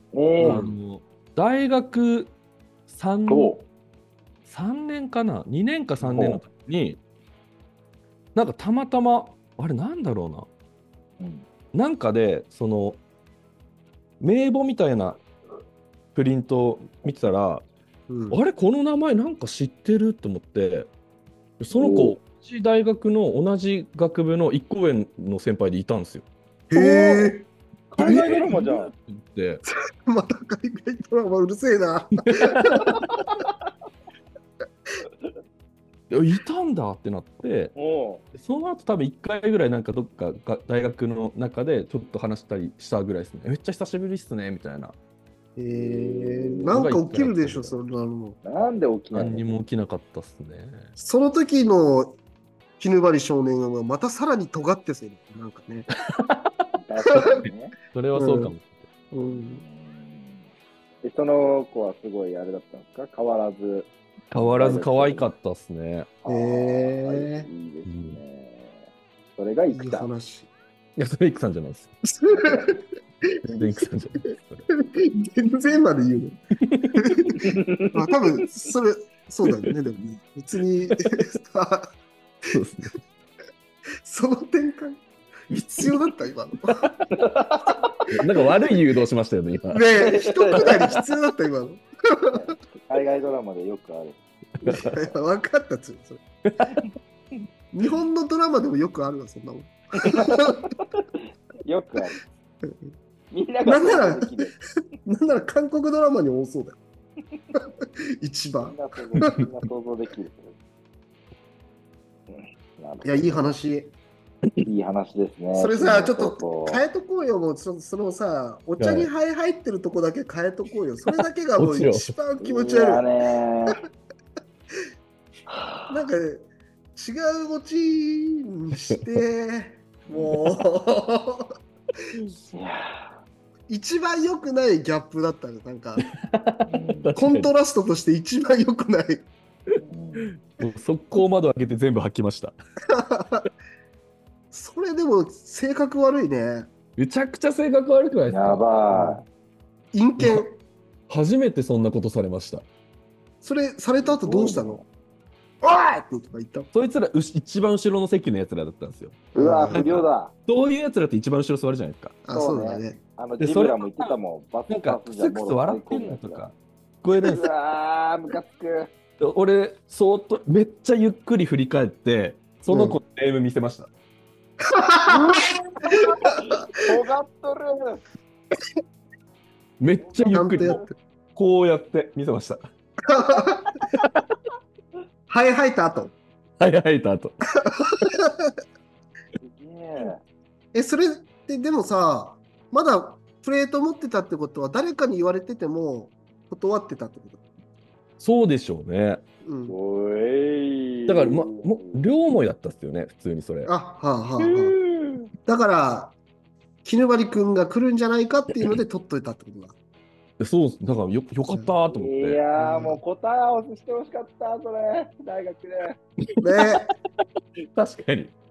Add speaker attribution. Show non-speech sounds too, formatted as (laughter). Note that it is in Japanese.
Speaker 1: うん。え
Speaker 2: あの大学3
Speaker 1: ー、おう
Speaker 2: 三年かな2年か3年の時になんかたまたまあれなんだろ
Speaker 1: うん
Speaker 2: うななんかでその名簿みたいなプリントを見てたら、
Speaker 3: うん
Speaker 2: あれこの名前なんか知ってると思ってその
Speaker 1: お
Speaker 2: 子同じ大学の同じ学部の1個上の先輩でいたんですよ。
Speaker 3: へえ、
Speaker 1: 海外ドラマじゃん。
Speaker 2: (laughs) で
Speaker 3: また海外ドラマうるせえな。
Speaker 2: いたんだってなって。
Speaker 1: おう。
Speaker 2: でその後多分1回ぐらいなんかどっかが大学の中でちょっと話したりしたぐらいですね。めっちゃ久しぶりっすねみたいな。
Speaker 3: えー、なんか起きるでしょ、そんなの。
Speaker 1: なんで起きない
Speaker 2: 何に
Speaker 1: の
Speaker 2: も起きなかったっすね。
Speaker 3: その時の絹張少年はまたさらに尖ってせる。なんかね。
Speaker 1: 確かにね
Speaker 2: それはそうかも。
Speaker 3: うん、
Speaker 1: でその子はすごいあれだったんですか変わらず。
Speaker 2: 変わらず可愛かったっすね。
Speaker 1: あー
Speaker 3: へー
Speaker 1: いいですね。それが
Speaker 3: いい
Speaker 1: 生きた。
Speaker 3: 話。
Speaker 2: いや、それイクさんじゃない (laughs) です。全然イクさんじゃないです。それ
Speaker 3: 全然まで言うの。まあ多分それ、そうだよね、でもね。別に、 (laughs) あ
Speaker 2: そうですね。
Speaker 3: その展開、必要だった、今の。
Speaker 2: なんか悪い誘導しましたよね、今。
Speaker 3: ねえ、一くだり必要だった、今の。い
Speaker 1: 海外ドラマでよくある。
Speaker 3: や分かったっつうのそれ。日本のドラマでもよくあるわ、そんなもん。
Speaker 1: よくある。
Speaker 3: (laughs)
Speaker 1: みんな
Speaker 3: な
Speaker 1: が
Speaker 3: んなら
Speaker 1: 好きで。
Speaker 3: なんなら韓国ドラマに多そうだよ。 (laughs) 一
Speaker 1: み
Speaker 3: 番
Speaker 1: ん。な想像みんな想像できる。うん
Speaker 3: いや、いい。話。
Speaker 1: いい話ですね。
Speaker 3: それさ、ちょっ
Speaker 1: そう
Speaker 3: と
Speaker 1: そう
Speaker 3: 変えとこうよ、もうそそのさ、お茶にハエ入ってるとこだけ変えとこうよ。それだけがも
Speaker 2: も
Speaker 3: う
Speaker 2: ちろん
Speaker 3: 一番気持ち悪い。
Speaker 1: いやね
Speaker 3: なんか、違うオチにして、 (laughs) もう、
Speaker 1: いや
Speaker 3: 一番良くないギャップだったね。なんか、
Speaker 1: ー
Speaker 3: コントラストとして一番良くない。 (laughs)
Speaker 1: うん
Speaker 2: もう速攻窓開けて全部吐きました。
Speaker 3: それでも性格悪いね。
Speaker 2: めちゃくちゃ性格悪くないです
Speaker 1: や
Speaker 2: か
Speaker 1: ば
Speaker 3: 陰険。
Speaker 2: 初めてそんなことされました。
Speaker 3: それされ
Speaker 1: い。
Speaker 3: た後どうしたのおいってとか言った
Speaker 2: そいつらうし一番後ろの席のやつらだったんですよ。
Speaker 1: うわ、不良だ。
Speaker 2: そういうやつらって一番後ろ座るじゃないですか。
Speaker 3: あ、そうだね。
Speaker 1: あの、
Speaker 2: で
Speaker 1: ジブラも言ってたもん。バス
Speaker 2: なんか
Speaker 1: パ
Speaker 2: ク
Speaker 1: スじゃ
Speaker 2: スク
Speaker 1: も
Speaker 2: ス
Speaker 1: う
Speaker 2: 笑ってんのとか聞こえるんで
Speaker 1: うわー、ムカつく。
Speaker 2: すよ。俺、そーっとめっちゃゆっくり振り返って、その子のネーム見せました。
Speaker 1: 尖っとる。
Speaker 2: めっちゃゆっく
Speaker 3: ち
Speaker 2: り
Speaker 3: ゃんとやっ、
Speaker 2: こうやって見せました。
Speaker 3: ハエ吐いた後。
Speaker 2: はいはいとあと。
Speaker 1: すげえ。
Speaker 3: え、それってでもさ、まだプレート持ってたってことは、誰かに言われてても断ってたってこと。
Speaker 2: そうでしょうね。
Speaker 3: うん。
Speaker 1: おい。
Speaker 2: だから、ま、も両思いだったっすよね、普通にそれ。
Speaker 3: あ、はあはあ、はあ、だから、絹張くんが来るんじゃないかっていうので取っといたってことだ。
Speaker 2: そうっす、だからよよかったーと思っ
Speaker 1: い
Speaker 2: て。
Speaker 1: やー、もう答え合わせしてほしかった、それ。大学で。
Speaker 3: ね
Speaker 2: 確かに。
Speaker 3: え。